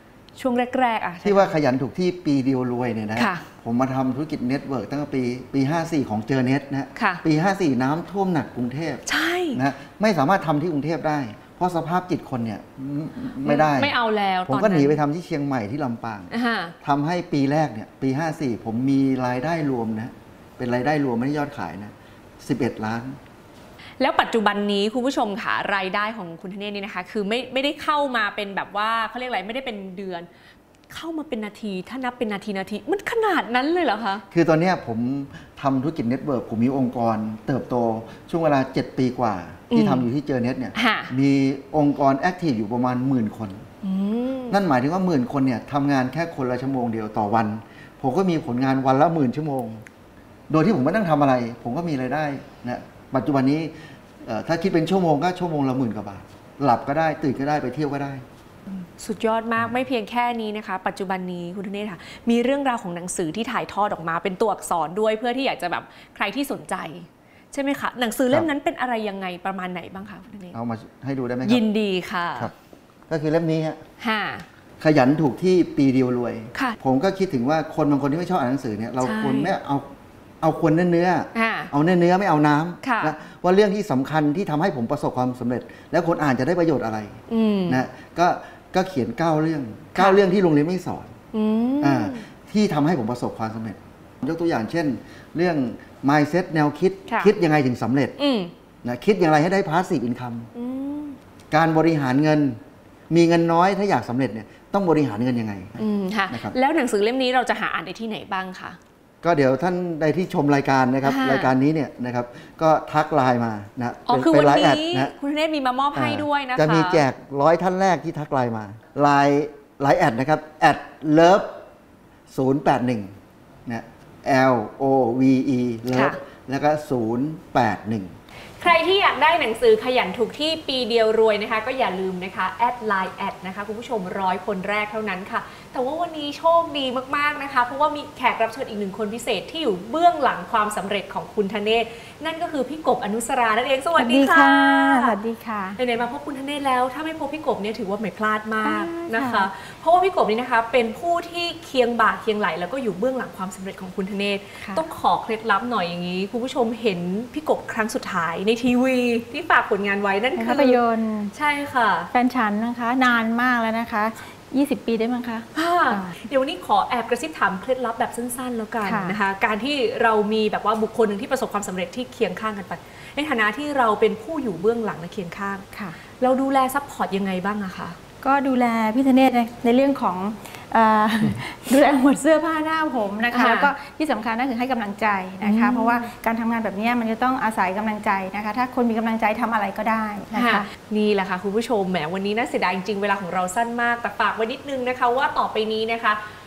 ช่วงแรกๆอะที่ว่าขยันถูกที่ปีเดียวรวยเนี่ยนะค่ะผมมาทำธุรกิจเน็ตเวิร์กตั้งแต่ปีปี 54 ของเจอเน็ตนะค่ะปี 54 น้ำท่วมหนักกรุงเทพใช่นะไม่สามารถทำที่กรุงเทพได้ เพราะสภาพจิตคนเนี่ยไม่ไม่ได้ไม่เอาแล้วผมตอนก็นั้นหนีไปทำที่เชียงใหม่ที่ลำปางอ่าฮะทำให้ปีแรกเนี่ยปี 54 ผมมีรายได้รวมนะเป็นรายได้รวมไม่ได้ยอดขายนะ11 ล้าน แล้วปัจจุบันนี้คุณผู้ชมค่ะรายได้ของคุณธเนศนี่นะคะ คือไม่ไม่ได้เข้ามาเป็นแบบว่าเขาเรียกอะไรไม่ได้เป็นเดือน เข้ามาเป็นนาทีถ้านับเป็นนาทีนาทีมันขนาดนั้นเลยเหรอคะ คือตอนเนี้ยผมทำธุรกิจเน็ตเวิร์กผมมีองค์กร เติบโตช่วงเวลา 7 ปีกว่า ที่อืมทำอยู่ที่เจอเน็ตเนี่ยค่ะ มีองค์กรแอคทีฟอยู่ประมาณหมื่นคน อืม นั่นหมายถึงว่าหมื่นคนเนี่ยทำงานแค่คนละชั่วโมงเดียวต่อวัน ผมก็มีผลงานวันละหมื่นชั่วโมง โดยที่ผมไม่ต้องทำอะไร ผมก็มีรายได้นะ ปัจจุบันนี้เอ่อถ้าคิดเป็นชั่วโมงก็ชั่วโมงละหมื่นกว่าบาท หลับก็ได้ตื่นก็ได้ไปเที่ยวก็ได้ สุดยอดมากไม่เพียงแค่นี้นะคะ ปัจจุบันนี้คุณธเนศค่ะ มีเรื่องราวของหนังสือที่ถ่ายทอดออกมาเป็นตัวอักษรด้วยเพื่อที่อยากจะแบบใครที่สนใจใช่ไหมคะหนังสือเล่มนั้นเป็นอะไรยังไงประมาณไหนบ้างคะคุณธเนศเอามาให้ดูได้ไหมครัยินดีค่ะครับก็คือเล่มนี้ฮะค่ะขยันถูกที่ปีเดียวรวยค่ะผมก็คิดถึงว่าคนบางคนที่ไม่ชอบอ่านหนังสือเนี่ยเราใช่ควรไม่เอา เอาคนเนื้อเนื้อค่ะเอาเนื้อเนื้อไม่เอาน้ค่ะำนะว่าเรื่องที่สำคัญที่ทำให้ผมประสบความสำเร็จ แล้วคนอ่านจะได้ประโยชน์อะไรอืมนะก็ก็เขียน9เรื่องค่ะ9เรื่องที่โรงเรียนไม่สอนอืมอ่าที่ทำให้ผมประสบความสำเร็จ ยกตัวอย่างเช่น เรื่อง mindset แนวคิดค่ะคิดยังไงถึงสำเร็จอืมนะคิดอย่างไรให้ได้ passive income อืมการบริหารเงิน มีเงินน้อยถ้าอยากสำเร็จเนี่ยต้องบริหารเงินยังไงอืมค่ะนะครับแล้วหนังสือเล่มนี้เราจะหาอ่านได้ที่ไหนบ้างคะ ก็เดี๋ยวท่านใดที่ชมรายการนะครับค่ะรายการนี้เนี่ยนะครับ ก็ทักไลน์มานะอ๋อเป็นคือเป็วันไลน์แอดนี้ นะคุณธเนศมีมามอบให้ด้วยนะคะ จะมีแจกร้อยท่านแรกที่ทักไลน์มาไลน์ไลน์แอดนะครับแอดเลิฟ081นะ L O V E เลิฟแล้วก็081ใครที่อยากได้หนังสือขยันถูกที่ปีเดียวรวยนะคะ ก็อย่าลืมนะคะ แอดไลน์แอดนะคะ คุณผู้ชมร้อยคนแรกเท่านั้นค่ะ แต่ว่าวันนี้โชคดีมากๆนะคะ เพราะว่ามีแขกรับเชิญอีกหนึ่งคนพิเศษที่อยู่เบื้องหลังความสำเร็จของคุณธเนศนั่นก็คือพี่กบอนุสรานั่นเองสวัสดีค่ะสวัสดีค่ะไหนๆมาพบคุณธเนศแล้ว ถ้าไม่พบพี่กบเนี่ยถือว่าไม่พลาดมากอ่านนะคะค่ะเพราะว่าพี่กบนี่นะคะ เป็นผู้ที่เคียงบ่าเคียงไหล แล้วก็อยู่เบื้องหลังความสำเร็จของคุณธเนศค่ะต้องขอเคล็ดลับหน่อยอย่างนี้คุณผู้ชมเห็นพี่กบครั้งสุดท้ายในทีวีที่ฝากผลงานไว้นั่นในคืภาอพยนตร์ใช่ค่ะ แฟนฉันนะคะ นานมากแล้วนะคะ 20 ปีได้มั้งคะค่ะอ่าเดี๋ยววันนี้ขอแอบกระซิบถามเคล็ดลับแบบสั้นๆแล้วกันค่ะนะคะ การที่เรามีแบบว่าบุคคลหนึ่งที่ประสบความสำเร็จที่เคียงข้างกันไป ในฐานะที่เราเป็นผู้อยู่เบื้องหลังและเคียงข้างค่ะ เราดูแลซัพพอร์ตยังไงบ้างอะคะ ก็ดูแลพี่ธเนศในในเรื่องของเอ่อ ดูแลหมวดเสื้อผ้าหน้าผมนะคะอ่าแล้วก็ที่สำคัญนั่นคือให้กำลังใจนะคะอืมเพราะว่าการทำงานแบบนี้มันจะต้องอาศัยกำลังใจนะคะ ถ้าคนมีกำลังใจทำอะไรก็ได้นะคะค่ะนี่แหละค่ะคุณผู้ชมแหมวันนี้น่าเสียดายจริงๆเวลาของเราสั้นมากแต่ฝากไว้นิดนึงนะคะว่าต่อไปนี้นะคะ